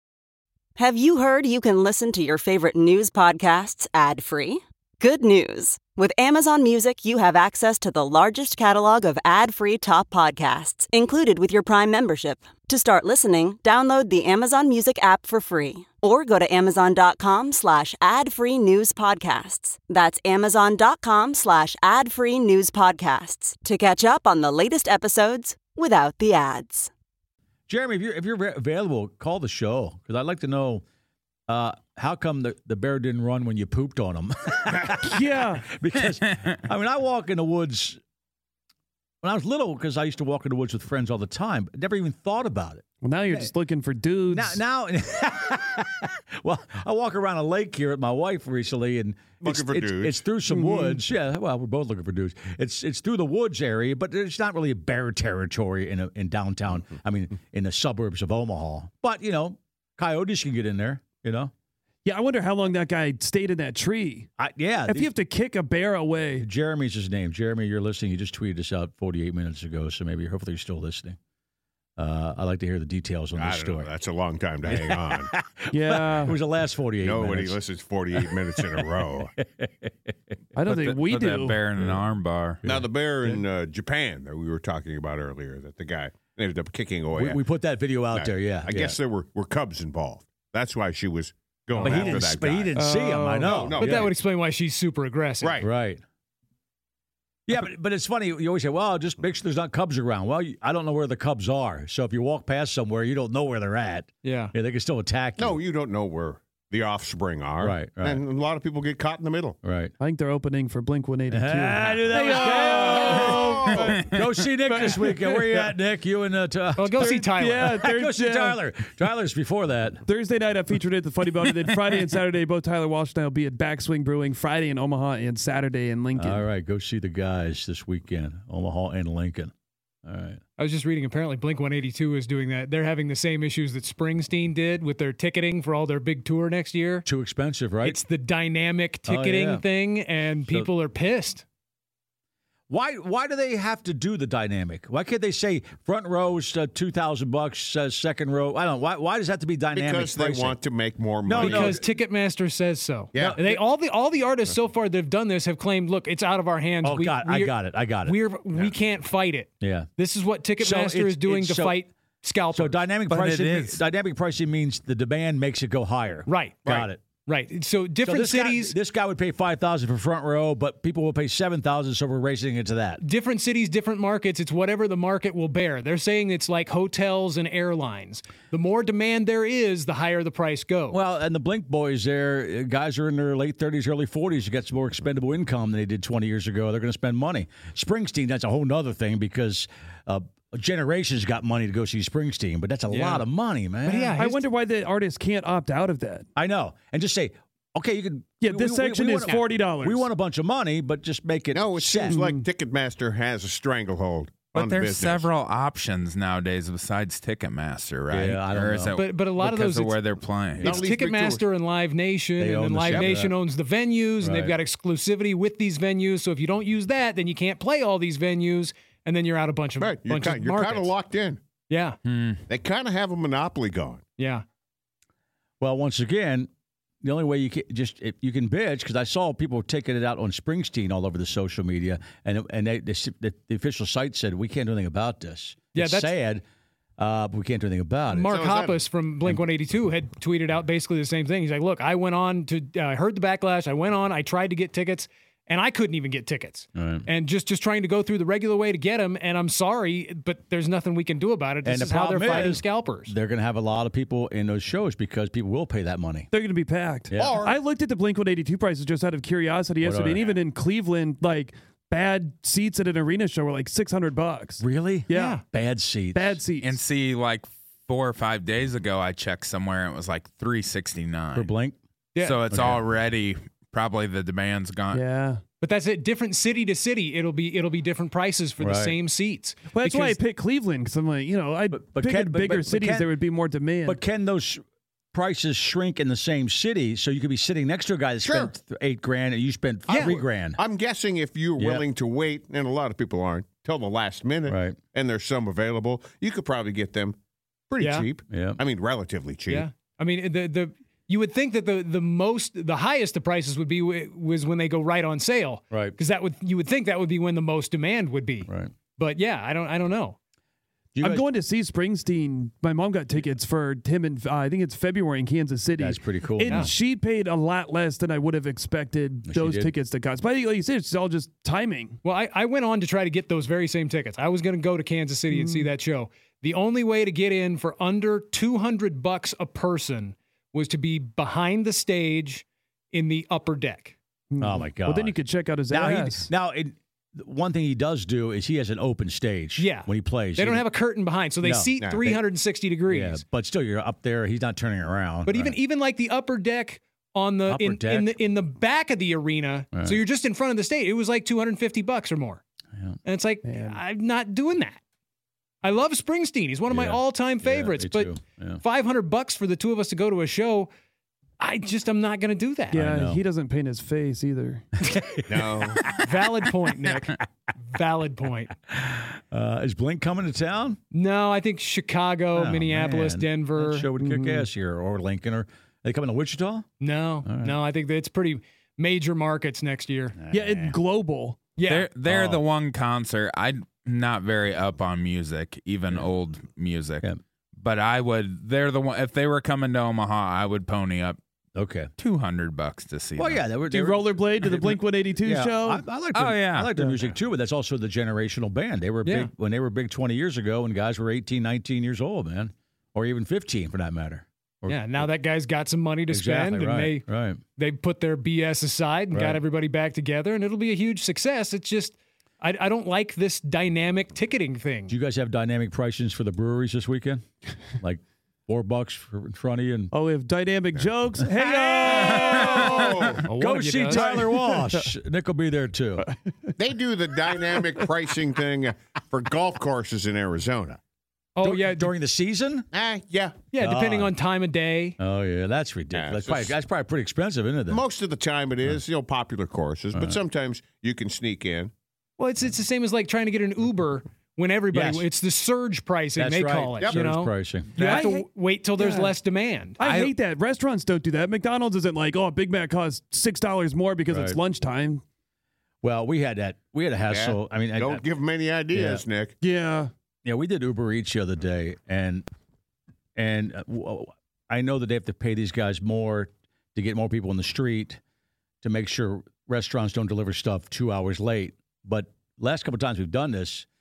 Have you heard you can listen to your favorite news podcasts ad free? Good news! With Amazon Music, you have access to the largest catalog of ad free top podcasts included with your Prime membership. To start listening, download the Amazon Music app for free or go to amazon.com slash ad free news podcasts. That's amazon.com slash ad free news podcasts to catch up on the latest episodes without the ads. Jeremy, if you're, if you're re- available, call the show because I'd like to know uh, how come the, the bear didn't run when you pooped on him. Yeah. because, I mean, I walk in the woods when I was little because I used to walk in the woods with friends all the time, but never even thought about it. Well, now you're just looking for dudes. Now, now well, I walk around a lake here with my wife recently, and it's, Looking for it's, dudes. Mm-hmm. it's through some woods. Yeah, well, we're both looking for dudes. It's it's through the woods area, but it's not really a bear territory in a, in downtown. I Mm-hmm. mean, in the suburbs of Omaha. But you know, coyotes can get in there. You know, yeah, I wonder how long that guy stayed in that tree. I, yeah. If you have to kick a bear away, Jeremy's his name. Jeremy, you're listening. You just tweeted us out 48 minutes ago, so maybe hopefully you're still listening. Uh, I'd like to hear the details on I this don't know. story. That's a long time to hang on. It yeah, was the last 48 Nobody minutes. listens 48 minutes in a row. I don't Put think the- we put do. That bear in an arm bar. Now, the bear in uh, Japan that we were talking about earlier, that the guy ended up kicking away. we, we put that video out I- there, yeah. I yeah. guess there were, were cubs involved. That's why she was going But he after didn't. that but guy. he didn't see him. I Oh, know. no, But Yeah. that would explain why she's super aggressive. Right. Right. Yeah, but but it's funny. You always say, "Well, just make sure there's not Cubs around." Well, you, I don't know where the Cubs are, so if you walk past somewhere, you don't know where they're at. Yeah. Yeah, they can still attack you. No, you don't know where the offspring are. Right, right. And a lot of people get caught in the middle. right. I think they're opening for Blink Ah, I 182. knew Oh, that was good. Go see Nick this weekend. Where you at, Nick? You and uh, Ty- Well, go see Tyler. yeah, go third, see Tyler. Tyler's before that. Thursday night I featured it at the Funny Bone, and then Friday and Saturday both Tyler Walsh and I will be at Backswing Brewing. Friday in Omaha and Saturday in Lincoln. All right, go see the guys this weekend, Omaha and Lincoln. All right. I was just reading. Apparently, Blink 182 is doing that. They're having the same issues that Springsteen did with their ticketing for all their big tour next year. Too expensive, right? It's the dynamic Oh, ticketing yeah. thing, and So- people are pissed. Why? Why do they have to do the dynamic? Why can't they say front rows uh, two thousand bucks, uh, second row? I don't. Why? Why does it have to be dynamic? Because they pricing? want to make more No, money. Oh, no. because Ticketmaster says so. Yeah. they all the all the artists so far they've done this have claimed, look, it's out of our hands. Oh God, I got it. I got it. We're we can't fight it. Yeah. This is what Ticketmaster it's- is doing it's to so- fight scalpers. So dynamic But it pricing. is. Dynamic pricing means the demand makes it go higher. Right. Got Right. it. Right. So So different this cities. Guy, this guy would pay five thousand for front row, but people will pay seven thousand. So we're racing into that. different cities, different markets. It's whatever the market will bear. They're saying it's like hotels and airlines. The more demand there is, the higher the price goes. Well, and the Blink Boys, there uh, guys are in their late thirties, early forties. You got some more expendable income than they did twenty years ago. They're going to spend money. Springsteen, that's a whole nother thing because uh, generations got money to go see Springsteen, but that's a Yeah. lot of money, man. I wonder why the artists can't opt out of that. I know, and just say. Okay, you can. Yeah, this section is want a- $40. We want a bunch of money, but just make it. No, it seems like Ticketmaster has a stranglehold. But on the there's business. several options nowadays besides Ticketmaster, right? Yeah, I don't Or is know. it But- but a lot of because those, it's- where they're playing. It's Ticketmaster and Live Nation, They and own then the Live shit. Nation owns the venues, and they've Right. got exclusivity with these venues. So if you don't use that, then you can't play all these venues, and then you're out a bunch of Right, you're bunch kind, of you're markets. kind of locked in. Yeah, They kind of have a monopoly going. yeah. Well, once again, the only way you can just if you can bitch because I saw people taking it out on Springsteen all over the social media, and and they, they, the, the official site said we can't do anything about this. Yeah, it's that's- sad, uh, but we can't do anything about it. Mark Hoppus from Blink 182 had tweeted out basically the same thing. He's like, "Look, I went on to uh, I heard the backlash. I went on. I tried to get tickets, and I couldn't even get tickets. Right. And just just trying to go through the regular way to get them. And I'm sorry, but there's nothing we can do about it. This and the is how they're problem fighting is, scalpers. They're going to have a lot of people in those shows because people will pay that money. They're going to be packed. Yeah. Or- I looked at the Blink 182 prices just out of curiosity What are yesterday, and they? even in Cleveland, like bad seats at an arena show were like 600 bucks. Really? Yeah. Bad seats. Bad seats. And see, like four or five days ago, I checked somewhere and it was like 369 For Blink? Yeah. So it's Okay. already probably the demand's gone. Yeah. But that's it. Different city to city, it'll be it'll be different prices for the Right. same seats. Well, that's why I Because- picked Cleveland because I'm like, you know, I but, but pick can- but- but- bigger but cities. can- there would be more demand. But can those prices shrink in the same city so you could be sitting next to a guy that Sure. spent th- eight grand and you spent three grand? I'm guessing if you're Yeah. willing to wait, and a lot of people aren't, till the last minute, Right. and there's some available, you could probably get them pretty Yeah. cheap. Yeah. I mean, relatively cheap. Yeah, I mean the the you would think that the the most the highest the prices would be w- was when they go right on sale, Right. Because that would you would think that would be when the most demand would be, right? But yeah, I don't I don't know. You I'm guys- going to see Springsteen. My mom got tickets for him in, uh, I think it's February in Kansas City. That's pretty cool. And Yeah. she paid a lot less than I would have expected she those did. tickets to cost. But like you said, it's all just timing. Well, I, I went on to try to get those very same tickets. I was going to go to Kansas City and see that show. The only way to get in for under 200 bucks a person was to be behind the stage in the upper deck. Oh my god! Well, then you could check out his now he, ass. now it, one thing he does do is he has an open stage. Yeah. when he plays, They don't He- have a curtain behind, so they No, seat no, they- 360 degrees. Yeah, but still, you're up there. He's not turning around. But even even like the upper deck on the Upper in, in deck. the in the back of the arena, Right. so you're just in front of the stage. It was like 250 bucks or more, and it's like I'm not doing that. I love Springsteen; he's one of my Yeah. all-time Yeah, favorites. me but too. Yeah. 500 bucks for the two of us to go to a show, I just I'm not going to do that. yeah, he doesn't paint his face either. No. valid point, Nick. Valid point. uh, is Blink coming to town? No, I think Chicago, Oh, Minneapolis, man. Denver. Mm-hmm. That show would kick ass here, or Lincoln, or they coming to Wichita? No, no, I think that it's pretty major markets next year. Yeah, it, global. Yeah. They're, they're Oh. the one concert. I'm not very up on music, even old music. But I would, they're the one, if they were coming to Omaha, I would pony up. Okay. 200 bucks to see. Well, them. yeah, they were. Do They you were rollerblade to the Blink 182 yeah, show? I, I like. Their, Oh, yeah. I like their music too, but that's also the generational band. They were Yeah. big when they were big 20 years ago, and guys were 18, 19 years old, man, or even 15 for that matter. Or- yeah, now that guy's got some money to exactly spend, and right. they right. they put their BS aside and got Right. everybody back together, and it'll be a huge success. It's just I, I don't like this dynamic ticketing thing. Do you guys have dynamic prices for the breweries this weekend? like four bucks for in front of you and oh, we have dynamic jokes. Hey, Oh, one go of you see does. Tyler Walsh. Nick will be there too. They do the dynamic pricing thing for golf courses in Arizona. Oh Dur- yeah, during the season. Ah, yeah. yeah, depending God. on time of day. Oh yeah, that's ridiculous. Yeah, that's, it's probably, just- that's probably pretty expensive, isn't it? Then? Most of the time it is, you know, popular courses, but sometimes you can sneak in. Well, it's it's the same as like trying to get an Uber when everybody Yes. it's the surge pricing That's they right. call it. Yep. You Surge know, pricing. You have I to hate- w- wait till there's Yeah. less demand. I, hate that. Restaurants don't do that. McDonald's isn't like, oh, Big Mac costs six dollars more because it's Right. lunchtime. Well, we had that. We had a hassle. I mean, I- Don't give them any ideas, Nick. Yeah. Yeah, we did Uber Eats the other day, and and uh, w- I know that they have to pay these guys more to get more people in the street to make sure restaurants don't deliver stuff two hours late. But last couple of times we've done this,